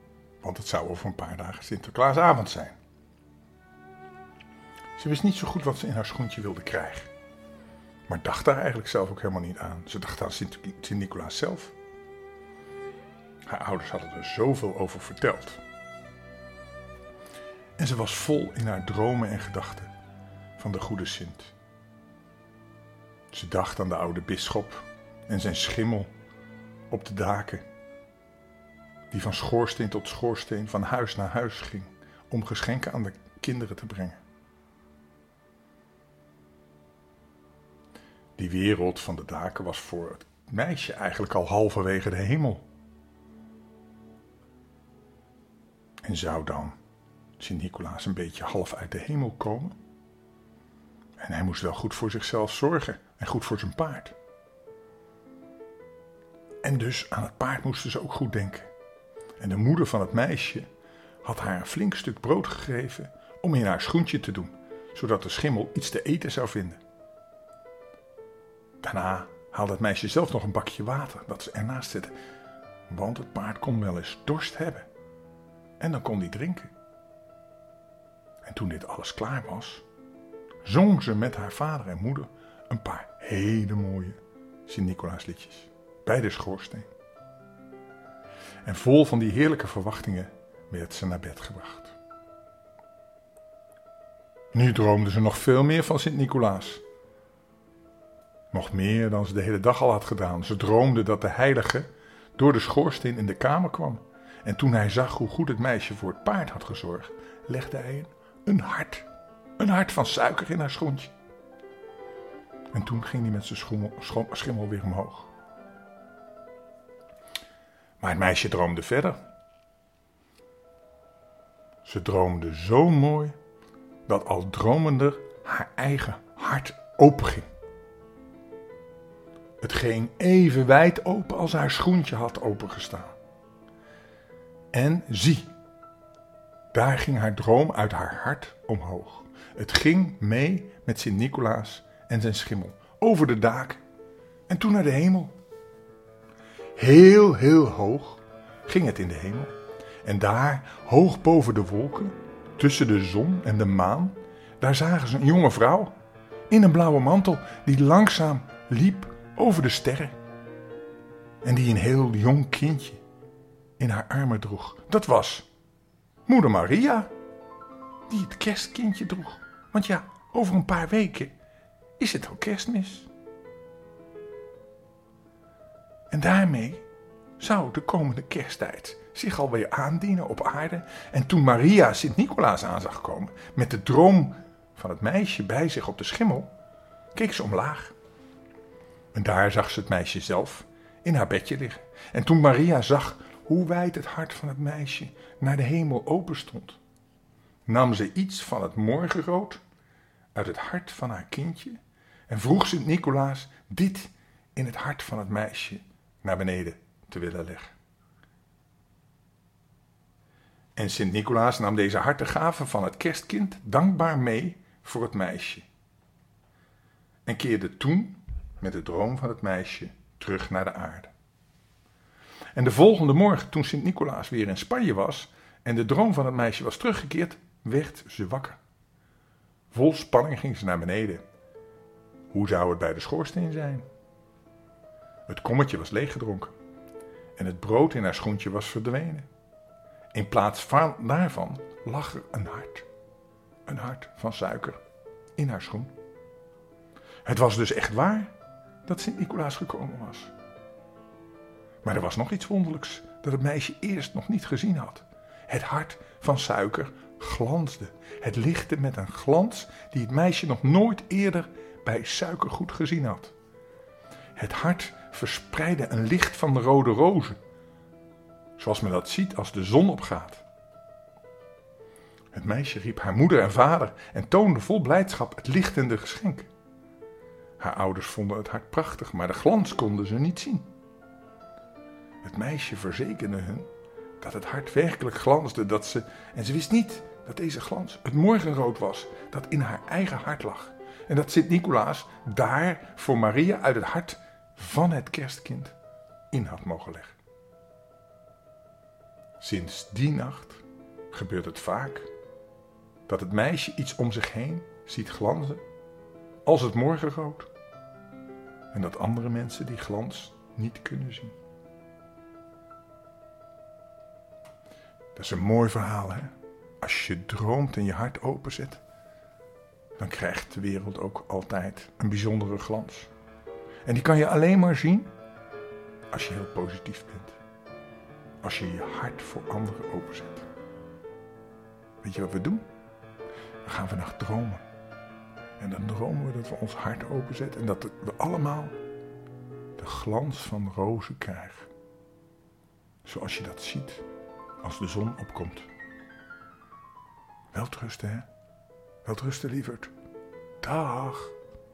Want het zou over een paar dagen Sinterklaasavond zijn. Ze wist niet zo goed wat ze in haar schoentje wilde krijgen. Maar dacht daar eigenlijk zelf ook helemaal niet aan. Ze dacht aan Sint-Nicolaas zelf. Haar ouders hadden er zoveel over verteld. En ze was vol in haar dromen en gedachten van de goede Sint. Ze dacht aan de oude bisschop en zijn schimmel op de daken, die van schoorsteen tot schoorsteen, van huis naar huis ging om geschenken aan de kinderen te brengen. Die wereld van de daken was voor het meisje eigenlijk al halverwege de hemel. En zou dan Sint-Nicolaas een beetje half uit de hemel komen? En hij moest wel goed voor zichzelf zorgen en goed voor zijn paard. En dus aan het paard moesten ze ook goed denken. En de moeder van het meisje had haar een flink stuk brood gegeven om in haar schoentje te doen, zodat de schimmel iets te eten zou vinden. Daarna haalde het meisje zelf nog een bakje water dat ze ernaast zette, want het paard kon wel eens dorst hebben. En dan kon hij drinken. En toen dit alles klaar was, zong ze met haar vader en moeder een paar hele mooie Sint-Nicolaas liedjes bij de schoorsteen. En vol van die heerlijke verwachtingen werd ze naar bed gebracht. Nu droomde ze nog veel meer van Sint-Nicolaas. Nog meer dan ze de hele dag al had gedaan. Ze droomde dat de heilige door de schoorsteen in de kamer kwam. En toen hij zag hoe goed het meisje voor het paard had gezorgd, legde hij een, hart, een hart van suiker in haar schoentje. En toen ging hij met zijn schimmel weer omhoog. Maar het meisje droomde verder. Ze droomde zo mooi dat al dromender haar eigen hart openging. Het ging even wijd open als haar schoentje had opengestaan. En zie, daar ging haar droom uit haar hart omhoog. Het ging mee met Sint-Nicolaas en zijn schimmel over de daken en toen naar de hemel. Heel, heel hoog ging het in de hemel. En daar, hoog boven de wolken, tussen de zon en de maan, daar zagen ze een jonge vrouw in een blauwe mantel die langzaam liep over de sterren. En die een heel jong kindje in haar armen droeg. Dat was moeder Maria, die het kerstkindje droeg. Want ja, over een paar weken is het al kerstmis. En daarmee zou de komende kersttijd zich alweer aandienen op aarde. En toen Maria Sint-Nicolaas aan zag komen met de droom van het meisje bij zich op de schimmel, keek ze omlaag. En daar zag ze het meisje zelf in haar bedje liggen. En toen Maria zag hoe wijd het hart van het meisje naar de hemel open stond, nam ze iets van het morgenrood uit het hart van haar kindje en vroeg Sint-Nicolaas dit in het hart van het meisje naar beneden te willen leggen. En Sint-Nicolaas nam deze hartegave van het kerstkind dankbaar mee voor het meisje. En keerde toen met de droom van het meisje terug naar de aarde. En de volgende morgen, toen Sint-Nicolaas weer in Spanje was en de droom van het meisje was teruggekeerd, werd ze wakker Vol spanning ging ze naar beneden. Hoe zou het bij de schoorsteen zijn? Het kommetje was leeggedronken en het brood in haar schoentje was verdwenen. In plaats van daarvan lag er een hart. Een hart van suiker in haar schoen. Het was dus echt waar dat Sint-Nicolaas gekomen was. Maar er was nog iets wonderlijks dat het meisje eerst nog niet gezien had. Het hart van suiker glansde. Het lichtte met een glans die het meisje nog nooit eerder bij suikergoed gezien had. Het hart verspreidde een licht van de rode rozen, zoals men dat ziet als de zon opgaat. Het meisje riep haar moeder en vader en toonde vol blijdschap het lichtende geschenk. Haar ouders vonden het hart prachtig, maar de glans konden ze niet zien. Het meisje verzekerde hun dat het hart werkelijk glansde, dat ze, en ze wist niet dat deze glans het morgenrood was dat in haar eigen hart lag. En dat Sint-Nicolaas daar voor Maria uit het hart van het kerstkind in had mogen leggen. Sinds die nacht gebeurt het vaak dat het meisje iets om zich heen ziet glanzen als het morgenrood en dat andere mensen die glans niet kunnen zien. Dat is een mooi verhaal, hè? Als je droomt en je hart openzet, dan krijgt de wereld ook altijd een bijzondere glans. En die kan je alleen maar zien als je heel positief bent. Als je je hart voor anderen openzet. Weet je wat we doen? Dan gaan we vannacht dromen. En dan dromen we dat we ons hart openzetten en dat we allemaal de glans van rozen krijgen. Zoals je dat ziet als de zon opkomt. Welterusten, hè? Welterusten, lieverd. Dag.